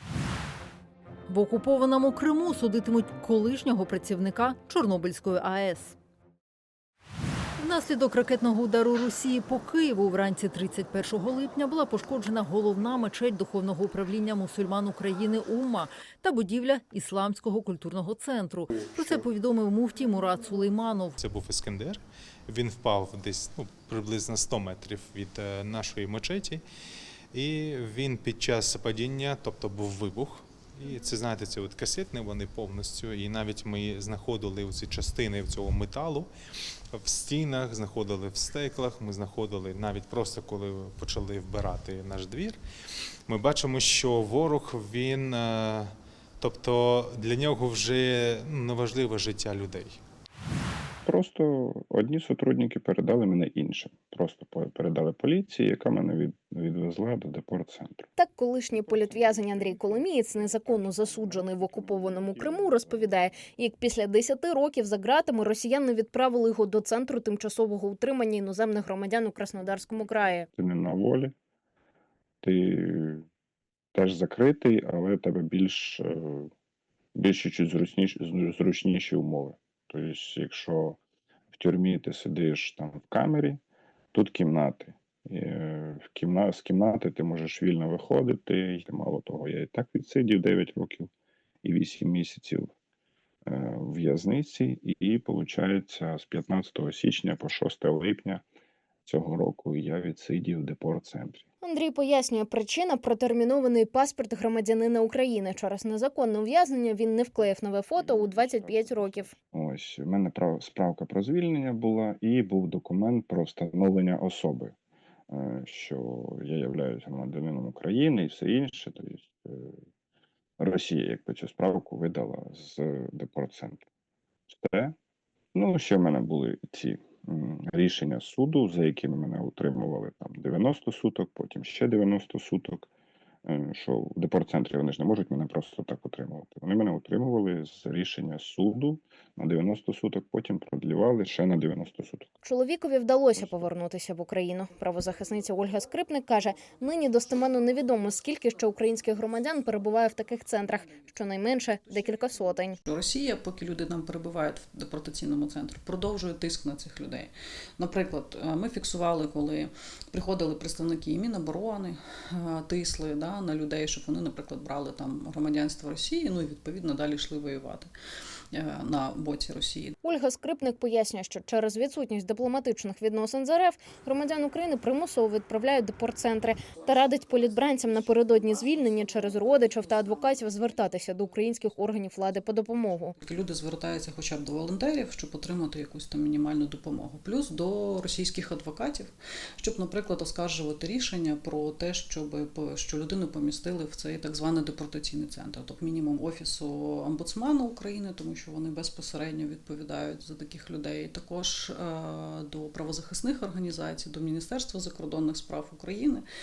В окупованому Криму судитимуть колишнього працівника Чорнобильської АЕС. Внаслідок ракетного удару Росії по Києву вранці 31 липня була пошкоджена головна мечеть духовного управління мусульман України Умма та будівля ісламського культурного центру. Про це повідомив муфтій Мурат Сулейманов. Це був Іскандер. Він впав десь ну, приблизно 100 метрів від е, нашої мечеті. І він під час падіння, тобто був вибух. І це знаєте, це от касетні вони повністю. І навіть ми знаходили ці частини цього металу в стінах, знаходили в стеклах. Ми знаходили навіть просто коли почали вбирати наш двір. Ми бачимо, що ворог він, е, тобто для нього вже не неважливе життя людей. Просто одні сотрудники передали мене іншим. Просто передали поліції, яка мене від, відвезла до депортцентру. Так, колишній політв'язень Андрій Коломієць, незаконно засуджений в окупованому Криму, розповідає, як після 10 років за ґратами росіяни відправили його до центру тимчасового утримання іноземних громадян у Краснодарському краї. Ти не на волі, ти теж закритий, але тебе більш, е, більш чуть зручніші, зручніші умови. Тобто, якщо в тюрмі ти сидиш там в камері, тут кімнати. І, е, в кімна... З кімнати ти можеш вільно виходити. І, мало того, я і так відсидів 9 років і 8 місяців е, в в'язниці, і, виходить, з 15 січня по 6 липня цього року я відсидів в депорт-центрі. Андрій пояснює, причина протермінований паспорт громадянина України. Через незаконне ув'язнення він не вклеїв нове фото у 25 років. Ось у мене прав- справка про звільнення була, і був документ про встановлення особи, е, що я являюся громадянином України і все інше. Тобто е, Росія, якби цю справку видала з депортцентру. Все. Ну, ще в мене були ці рішення суду, за якими мене утримували там 90 суток, потім ще 90 суток. Е, Що в депортцентрі вони ж не можуть мене просто так утримувати. Вони мене утримували з рішення суду на 90 суток, потім продлівали ще на 90 суток. Чоловікові вдалося повернутися в Україну. Правозахисниця Ольга Скрипник каже, нині достеменно невідомо, скільки ще українських громадян перебуває в таких центрах, щонайменше декілька сотень. Росія, поки люди там перебувають в депортаційному центрі, продовжує тиск на цих людей. Наприклад, е, ми фіксували, коли приходили представники і Міноборони, е, тисли да, на людей, щоб вони, наприклад, брали там громадянство Росії, ну і відповідно далі йшли воювати на боці Росії. Ольга Скрипник пояснює, що через відсутність дипломатичних відносин з РФ громадян України примусово відправляють до портцентри та радить політбранцям напередодні звільнення через родичів та адвокатів звертатися до українських органів влади по допомогу. Люди звертаються хоча б до волонтерів, щоб отримати якусь там мінімальну допомогу, плюс до російських адвокатів, щоб, наприклад, оскаржувати рішення про те, щоб що людину помістили в цей так званий депортаційний центр, тобто мінімум офісу омбудсмана України, тому що вони безпосередньо відповідають за таких людей. Також е, до правозахисних організацій, до Міністерства закордонних справ України,